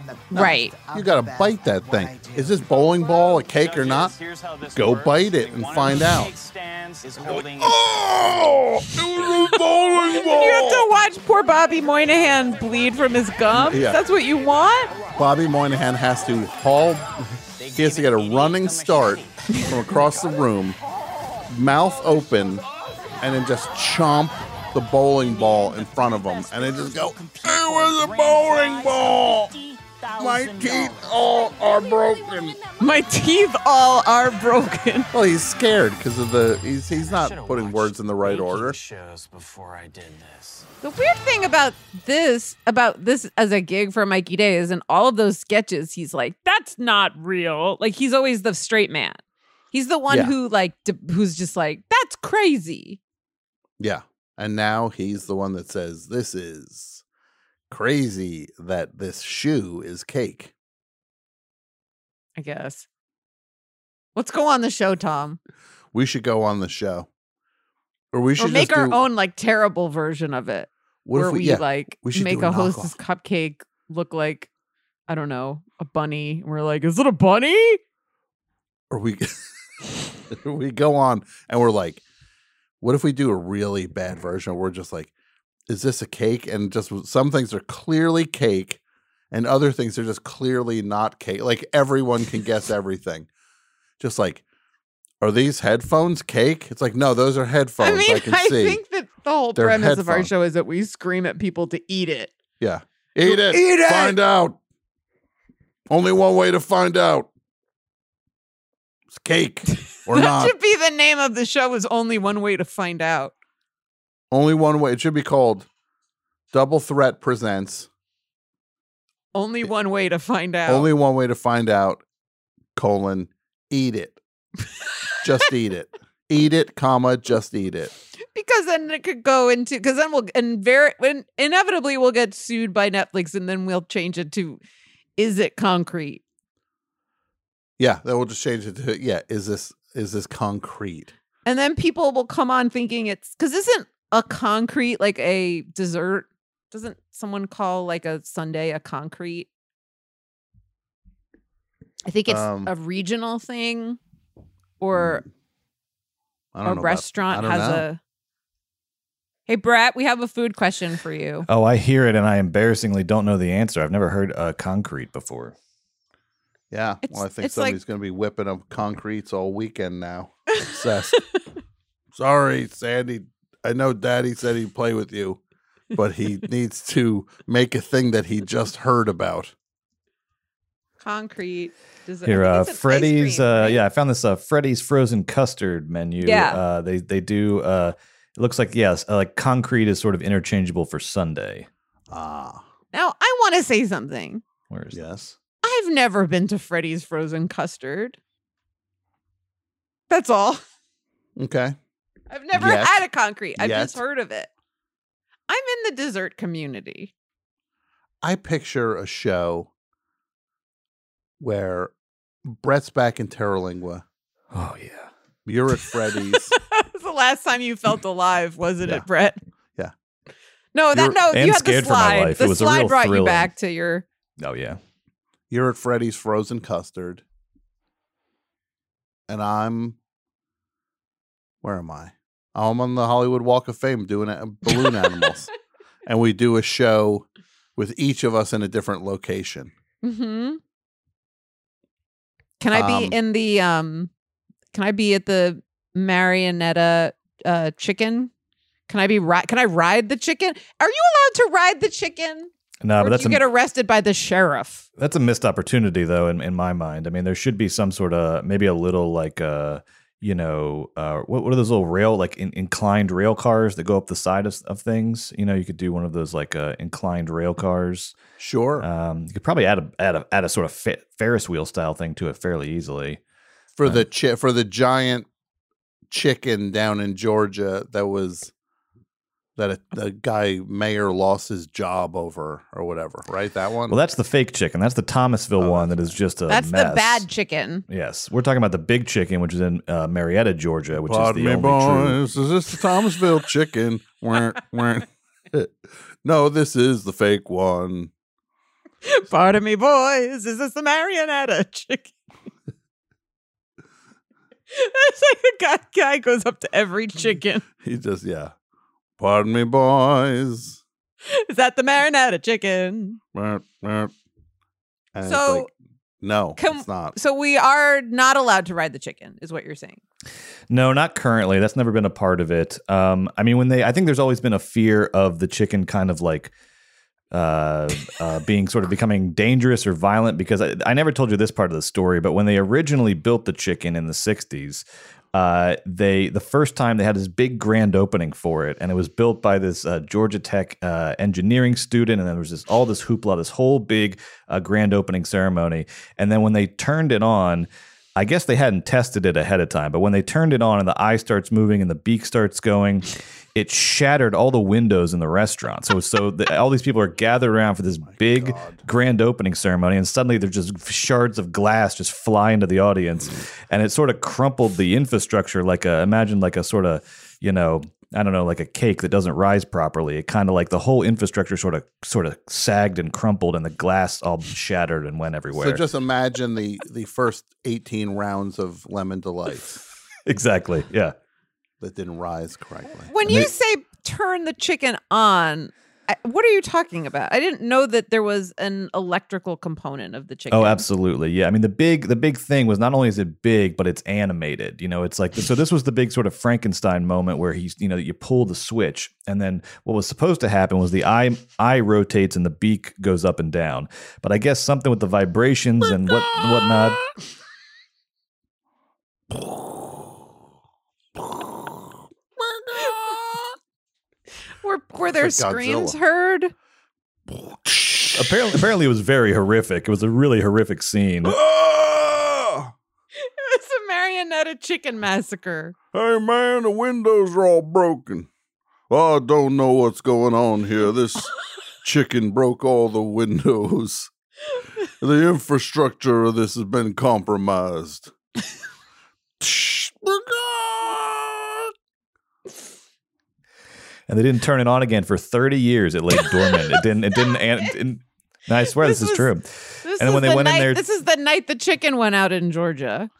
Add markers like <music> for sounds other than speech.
Right. You gotta bite that thing. Is this bowling ball a cake or Judges, not? here's how this Go works. bite it and One of find the out. cake stands is holding Oh, it was a bowling You have to watch poor Bobby Moynihan bleed from his gums. Yeah. That's what you want? <laughs> Bobby Moynihan has to haul. He has to get a running start from across the room mouth open and then just chomp the bowling ball in front of them and they just go, It was a bowling ball! My teeth all are broken. My teeth all are broken. Well, he's scared because of the. He's, he's not putting words in the right order. Shows before I did this. The weird thing about this, about this as a gig for Mikey Day, is in all of those sketches, he's like, "That's not real." Like he's always the straight man. He's the one Yeah. who like d- who's just like, "That's crazy." Yeah. And now he's the one that says, This is crazy that this shoe is cake. I guess. Let's go on the show, Tom, We should go on the show. Or we should or make just our do- own like terrible version of it, What where if we, we yeah, like we should make do a a hostess cupcake look like I don't know a bunny. We're like, "Is it a bunny?" or we <laughs> we go on and we're like, what if we do a really bad version? We're just like, is this a cake? And just some things are clearly cake, and other things are just clearly not cake. Like everyone <laughs> can guess everything. Just like, are these headphones cake? It's like, no, those are headphones. I, I <laughs> mean, can I see. think that the whole They're premise of our headphones. show is that we scream at people to eat it. yeah, eat it. Eat it! Find out. Only one way to find out. It's cake <laughs> or that not. should be the name of the show. Is only one way to find out. Only one way. It should be called Double Threat Presents. Only one way to find out. Only one way to find out, colon, eat it. just eat it. Eat it, comma, just eat it. because then it could go into because then we'll and very when inevitably we'll get sued by Netflix and then we'll change it to is it concrete? Yeah, then we'll just change it to yeah, is this is this concrete? And then people will come on thinking it's because isn't a concrete like a dessert? Doesn't someone call like a Sunday a concrete? I think it's Um, a regional thing or I a don't know. about- restaurant I don't has know. a. Hey, Brett, we have a food question for you. Oh, I hear it, and I embarrassingly don't know the answer. I've never heard uh, concrete before. Yeah. it's- Well, I think it's like- somebody's gonna be whipping up concretes all <laughs> weekend now. Obsessed. Sorry, Sandy. I know Daddy said he'd play with you, but <laughs> he needs to make a thing that he just heard about. Concrete dessert. Here, uh, Freddy's. uh, yeah. Yeah, I found this uh, Freddy's frozen custard menu. Yeah. uh, they they do. Uh, it looks like yes, uh, like concrete is sort of interchangeable for Sunday. Ah, Now, I want to say something. Where is that? yes. I've never been to Freddy's Frozen Custard. That's all. Okay. I've never Yet. had a concrete. I've just Yet. heard of it. I'm in the dessert community. I picture a show where Brett's back in Terralingua. Oh yeah. You're <laughs> at Freddy's. the last time you felt alive, wasn't Yeah. it, Brett? Yeah. No, that You're- no, and you had the scared for my slide. life. The It was a slide real brought you thrilling- back to your Oh yeah. You're at Freddy's frozen custard. And I'm where am I? I'm on the Hollywood Walk of Fame doing a- balloon <laughs> animals. And we do a show with each of us in a different location. hmm Can I be Um, in the um can I be at the marionetta uh chicken? Can I be ri- can I ride the chicken? Are you allowed to ride the chicken? No, or but do that's you a, get arrested by the sheriff? that's a missed opportunity though. In in my mind, I mean, there should be some sort of maybe a little like uh you know uh what, what are those little rail like in, inclined rail cars that go up the side of, of things? You know, you could do one of those like uh, inclined rail cars. Sure. Um, you could probably add a add a add a sort of fer- Ferris wheel style thing to it fairly easily. for Right. the chi- for the giant chicken down in Georgia that was that a, the guy mayor lost his job over or whatever, right? That one. Well, that's the fake chicken. That's the Thomasville Oh, one that's that is just a That's mess. the bad chicken. Yes, we're talking about the big chicken, which is in uh, Marietta, Georgia, which Pardon is me, the only true. boys. Is this the Thomasville chicken? Wah, wah. <laughs> no, this is the fake one. <laughs> Pardon me, boys. Is this the marionetta <laughs> chicken? it's like the guy, guy goes up to every <laughs> chicken. He just yeah. Pardon me, boys. Is that the marinetta chicken? Wah, wah. And it's So- like, No, Can- it's not. So we are not allowed to ride the chicken, is what you're saying. No, not currently. That's never been a part of it. Um, I mean, when they, I think there's always been a fear of the chicken kind of like uh, uh, being sort of becoming dangerous or violent because I, I never told you this part of the story, but when they originally built the chicken in the 60s, uh, they the first time they had this big grand opening for it, and it was built by this uh, Georgia Tech uh, engineering student, and there was this all this hoopla, this whole big uh, grand opening ceremony, and then when they turned it on, I guess they hadn't tested it ahead of time, but when they turned it on and the eye starts moving and the beak starts going, it shattered all the windows in the restaurant. So, so the, all these people are gathered around for this big grand opening ceremony, and suddenly there's just shards of glass just fly into the audience, and it sort of crumpled the infrastructure like a imagine like a sort of you know I don't know, like a cake that doesn't rise properly. It kind of like the whole infrastructure sort of sort of sagged and crumpled, and the glass all shattered and went everywhere. So just imagine the the first 18 rounds of lemon delight <laughs> exactly, yeah. that didn't rise correctly. When you say turn the chicken on, I, what are you talking about? I didn't know that there was an electrical component of the chicken. Oh, absolutely. Yeah. I mean, the big the big thing was not only is it big, but it's animated. You know, it's like so this was the big sort of Frankenstein moment where he's, you know, you pull the switch and then what was supposed to happen was the eye eye rotates and the beak goes up and down. But I guess something with the vibrations and what whatnot. Were, were there It's like screams Godzilla. heard? <laughs> Apparently apparently it was very horrific. It was a really horrific scene. Ah! It's a marionette a chicken massacre. Hey man, the windows are all broken. I don't know what's going on here. <laughs> This chicken broke all the windows. The infrastructure of this has been compromised. And they didn't turn it on again for 30 years. It lay dormant. It didn't it didn't, an- it didn't I swear This this, is was- true. This And is when they the went in night, there- this is the night the chicken went out in Georgia.